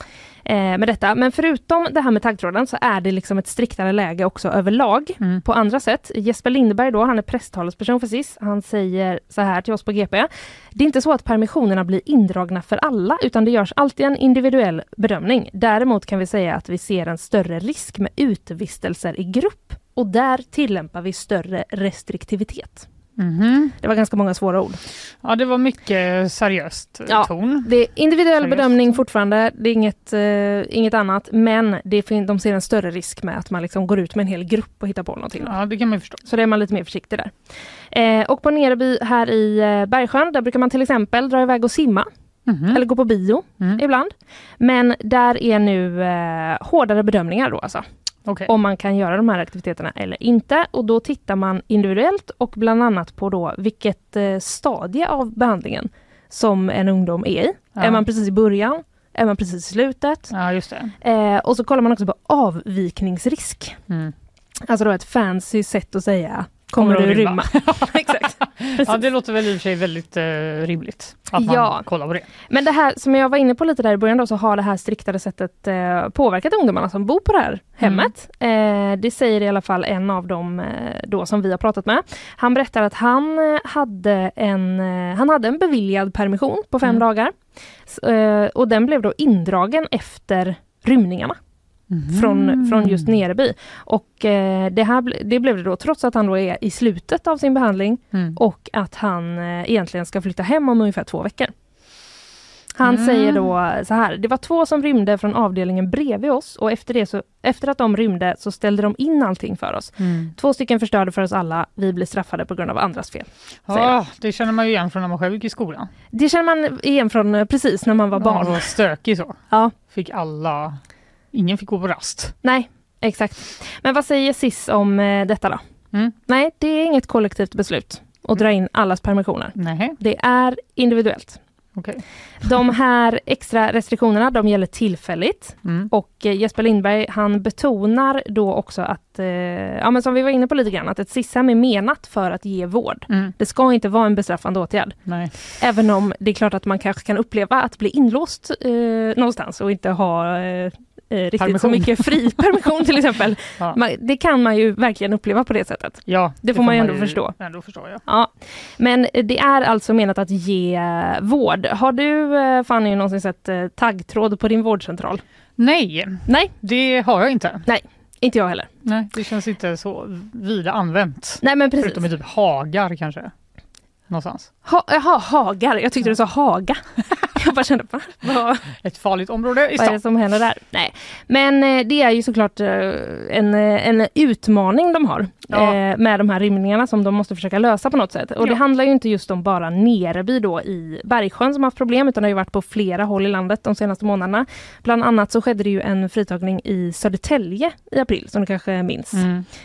eh, med detta. Men förutom det här med taggtråden så är det liksom ett striktare läge också överlag Mm. på andra sätt. Jesper Lindberg då, han är presstalesperson för SIS. Han säger så här till oss på GP. Det är inte så att permissionerna blir indragna för alla utan det görs alltid en individuell bedömning. Däremot kan vi säga att vi ser en större risk med utevistelser i grupp och där tillämpar vi större restriktivitet. Mhm. Det var ganska många svåra ord. Ja, det var mycket seriöst eh, Ja. ton. Det är individuell Seriöst. bedömning fortfarande, det är inget, eh, inget annat, men det fin- de ser en större risk med att man liksom går ut med en hel grupp och hittar på någonting. Ja, det kan man ju förstå. Så det är man lite mer försiktig där. Eh, och på Nereby här i eh, Bergsjön, där brukar man till exempel dra iväg och simma Mhm. eller gå på bio Mm. ibland. Men där är nu eh, hårdare bedömningar då alltså, Okej. om man kan göra de här aktiviteterna eller inte. Och då tittar man individuellt och bland annat på då vilket eh, stadie av behandlingen som en ungdom är i. Ja. Är man precis i början? Är man precis i slutet? Ja, just det. Eh, och så kollar man också på avvikningsrisk. Mm. Alltså då ett fancy sätt att säga Kommer, Kommer du att rymma? rymma? Exakt. Precis. Ja, det låter väl i och för sig väldigt eh, rimligt att man Ja. kollar på det. Men det här som jag var inne på lite där i början då, så har det här striktare sättet eh, påverkat ungdomarna som bor på det här hemmet. Eh, det säger i alla fall en av dem eh, då som vi har pratat med. Han berättar att han eh, hade en, eh, han hade en beviljad permission på fem Mm. dagar. S- eh, och den blev då indragen efter rymningarna. Mhm. Mm. från, från just Nereby. Och eh, det, här, ble- det blev det då trots att han då är i slutet av sin behandling Mm. och att han eh, egentligen ska flytta hem om ungefär två veckor. Han Mm. säger då så här, det var två som rymde från avdelningen bredvid oss och efter, det så, efter att de rymde så ställde de in allting för oss. Mm. Två stycken förstörde för oss alla, vi blev straffade på grund av andras fel. säger Ja, det känner man ju igen från när man själv gick i skolan. Det känner man igen från eh, precis när man var barn. Man var stökig så. Ja. Fick alla... Ingen fick gå på rast. Nej, exakt. Men vad säger SIS om eh, detta då? Mm. Nej, det är inget kollektivt beslut att dra in allas permissioner. Nej, Det är individuellt. okej. De här extra restriktionerna de gäller tillfälligt Mm. och eh, Jesper Lindberg han betonar då också att, eh, ja men som vi var inne på lite grann, att ett SIS-hem är menat för att ge vård. Mm. Det ska inte vara en bestraffande åtgärd, Nej. även om det är klart att man kanske kan uppleva att bli inlåst eh, någonstans och inte ha eh, eh, riktigt så Permission. mycket fri permission till exempel. Ja. Man, det kan man ju verkligen uppleva på det sättet. Ja, Det får man ju ändå förstå. Ändå förstå ja. Ja, men det är alltså menat att ge eh, vård. Har du eh, Fanny någonsin sett eh, taggtråd på din vårdcentral? Nej, Nej, det har jag inte. inte jag heller. Nej, det känns inte så vida använt. Nej men precis. Förutom i typ hagar kanske. Någonstans. Ha, jaha, hagar. Jag tyckte du sa haga. jag bara kände, va? Vad, Ett farligt område i vad är det stan. som händer där? Nej, men eh, det är ju såklart eh, en, eh, en utmaning de har Ja. eh, med de här rymningarna som de måste försöka lösa på något sätt. Och det Ja. handlar ju inte just om bara Nereby då i Bergsjön som har haft problem utan det har ju varit på flera håll i landet de senaste månaderna. Bland annat så skedde det ju en fritagning i Södertälje i april som du kanske minns. Mm.